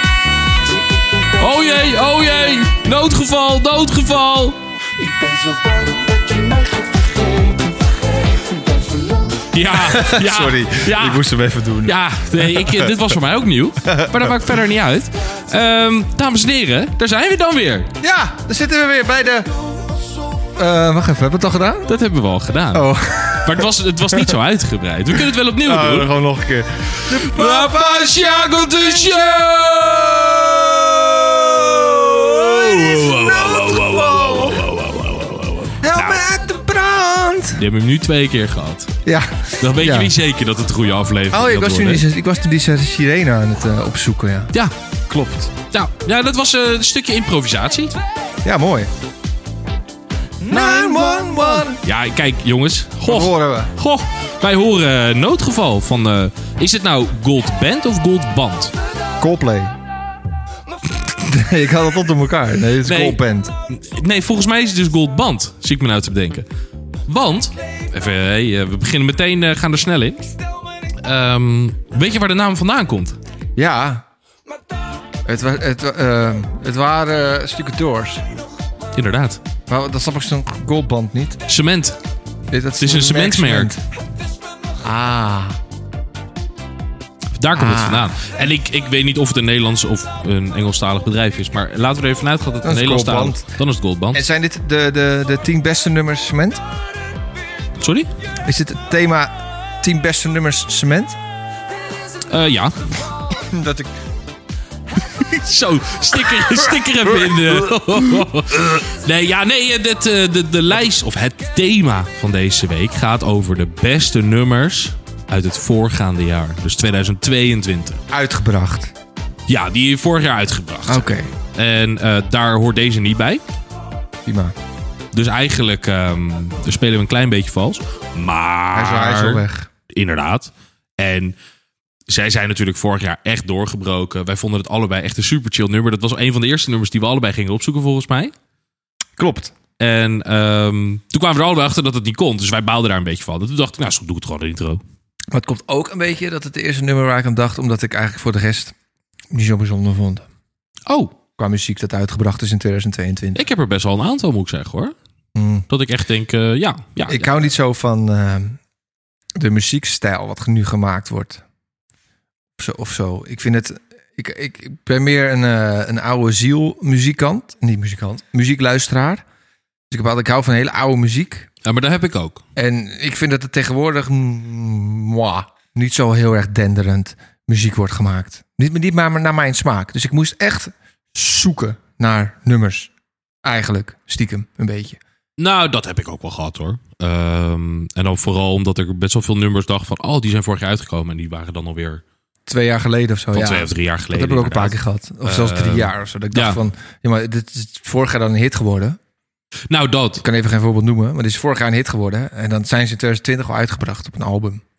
Oh jee, oh jee, noodgeval, noodgeval! Ik ben zo bang dat je mij gaat vergeten. Vergeten, ben verlamd. Ja, ja, Sorry, ja. ik moest hem even doen. Ja, nee, ik, eh, dit was voor mij ook nieuw. Maar dat maakt verder niet uit. Ehm, dames en heren, daar zijn we dan weer. Ja, daar zitten we weer bij de... Eh, wacht even, hebben we het al gedaan? Dat hebben we al gedaan. Oh, Maar het was, het was niet zo uitgebreid. We kunnen het wel opnieuw Nou, doen. gewoon nog een keer. Papa Sjakel de Show! Help me uit de brand! Je hebt hem nu twee keer gehad. Ja. Dan weet Ja. je niet zeker dat het een goede aflevering Oh, ik gaat was, toen worden. die, ik was toen die sirene aan het eh, opzoeken, ja. Ja, Klopt. nou, ja, dat was eh, een stukje improvisatie. Ja, mooi. 911! Ja, kijk jongens. Dat Goh, horen we. goh. Wij horen eh, noodgeval van... eh, is het nou Gold Band of Gold Band? Coldplay. Nee, ik had het op door elkaar. Nee, het is Nee. Coldband. Nee, volgens mij is het dus Gold Band, zie ik me nou te bedenken. Want, even, hey, eh, we beginnen meteen, eh, gaan er snel in. Ehm, weet je waar de naam vandaan komt? Ja. Het, wa- het, wa- eh, het waren eh, stukken doors. Inderdaad. Maar dat snap ik zo'n goldband niet. Cement. Dit- Dat Het is een merk cementmerk. Ah. Daar komt het Ah. vandaan. En ik, ik weet niet of het een Nederlands of een Engelstalig bedrijf is. Maar laten we er even vanuit gaan dat het Dan een is het Nederlands Dan is het En Goldband. zijn dit de, de, de 10 beste nummers cement? Sorry? Is dit het thema 10 beste nummers cement? Hm, Eh, ja. Dat ik... Zo, sticker, sticker even in. de- Nee, ja, nee, eh, dit, eh, de, de lijst of het thema van deze week gaat over de beste nummers uit het voorgaande jaar. Dus 2022. Uitgebracht. Ja, die is vorig jaar uitgebracht. Oké. En eh, daar hoort deze niet bij. Prima. Dus eigenlijk ehm, daar spelen we een klein beetje vals. Maar... Hij is, al- hij is al weg. Inderdaad. En zij zijn natuurlijk vorig jaar echt doorgebroken. Wij vonden het allebei echt een super chill nummer. Dat was een van de eerste nummers die we allebei gingen opzoeken, volgens mij. Klopt. En ehm, toen kwamen we er allebei achter dat het niet kon. Dus wij baalden daar een beetje van. En toen dacht ik, nou, zo doe ik het gewoon in de intro. Maar het komt ook een beetje dat het de eerste nummer waar ik aan dacht... omdat ik eigenlijk voor de rest niet zo bijzonder vond. Oh, Qua muziek dat uitgebracht is in 2022. ik heb er best wel een aantal, moet ik zeggen hoor. Mm. Dat ik echt denk, eh, ja, ja. Ik ja. hou niet zo van eh, de muziekstijl wat nu gemaakt wordt. Of zo. Of zo. Ik vind het. Ik, ik, ik ben meer een, eh, een oude ziel muzikant. Niet muzikant. Muziekluisteraar. Dus ik, heb, altijd- ik hou van hele oude muziek. Ja, maar dat heb ik ook. En ik vind dat er tegenwoordig mm, moi, niet zo heel erg denderend muziek wordt gemaakt. Niet, niet maar naar mijn smaak. Dus ik moest echt zoeken naar nummers. Eigenlijk stiekem een beetje. Nou, dat heb ik ook wel gehad hoor. Ehm, en dan vooral omdat ik best wel veel nummers dacht van... oh, die zijn vorig jaar uitgekomen. En die waren dan alweer Twee jaar geleden of zo. van Oh ja. twee of drie jaar geleden. Dat heb ik ook een paar inderdaad. keer gehad. Of zelfs drie Eh, jaar of zo. Dat ik dacht ja. van, ja, maar dit is vorig jaar dan een hit geworden. Nou, dat. Ik kan even geen voorbeeld noemen, maar dit is vorig jaar een hit geworden. En dan zijn ze in 2020 al uitgebracht op een album.